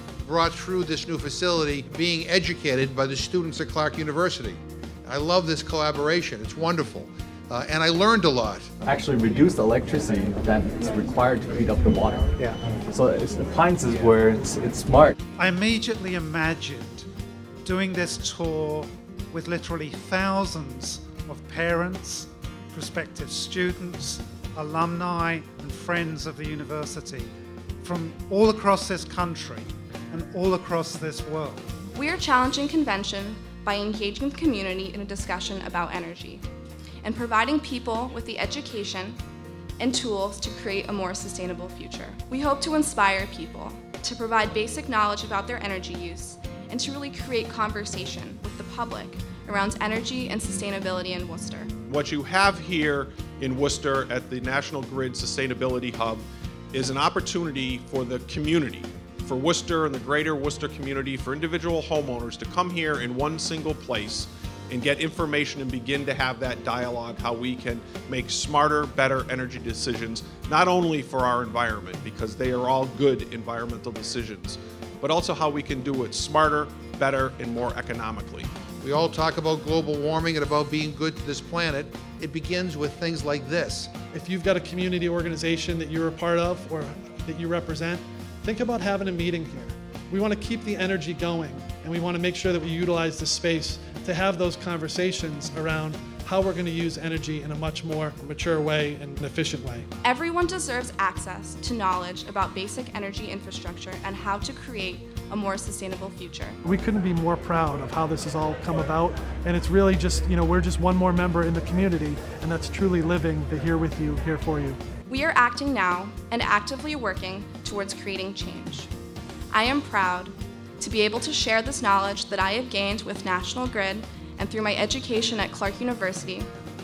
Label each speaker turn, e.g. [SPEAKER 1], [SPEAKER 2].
[SPEAKER 1] brought through this new facility being educated by the students at Clark University. I love this collaboration. It's wonderful. Uh, and I learned a lot.
[SPEAKER 2] Actually, reduce the electricity that's required to heat up the water.
[SPEAKER 3] Yeah.
[SPEAKER 2] So it's, the points is where it's, it's smart.
[SPEAKER 3] I immediately imagined doing this tour with literally thousands of parents, prospective students, alumni, and friends of the university from all across this country and all across this world.
[SPEAKER 4] We are challenging convention by engaging the community in a discussion about energy and providing people with the education and tools to create a more sustainable future. We hope to inspire people to provide basic knowledge about their energy use and to really create conversation with the public around energy and sustainability in Worcester.
[SPEAKER 5] What you have here in Worcester at the National Grid Sustainability Hub is an opportunity for the community, for Worcester and the greater Worcester community, for individual homeowners to come here in one single place and get information and begin to have that dialogue how we can make smarter, better energy decisions, not only for our environment, because they are all good environmental decisions, but also how we can do it smarter, better, and more economically.
[SPEAKER 1] We all talk about global warming and about being good to this planet. It begins with things like this.
[SPEAKER 6] If you've got a community organization that you're a part of or that you represent, think about having a meeting here. We want to keep the energy going and we want to make sure that we utilize the space to have those conversations around how we're going to use energy in a much more mature way and an efficient way.
[SPEAKER 4] Everyone deserves access to knowledge about basic energy infrastructure and how to create a more sustainable future.
[SPEAKER 6] We couldn't be more proud of how this has all come about and it's really just, you know, we're just one more member in the community and that's truly living the here with you, here for you.
[SPEAKER 4] We are acting now and actively working towards creating change. I am proud to be able to share this knowledge that I have gained with National Grid and through my education at Clark University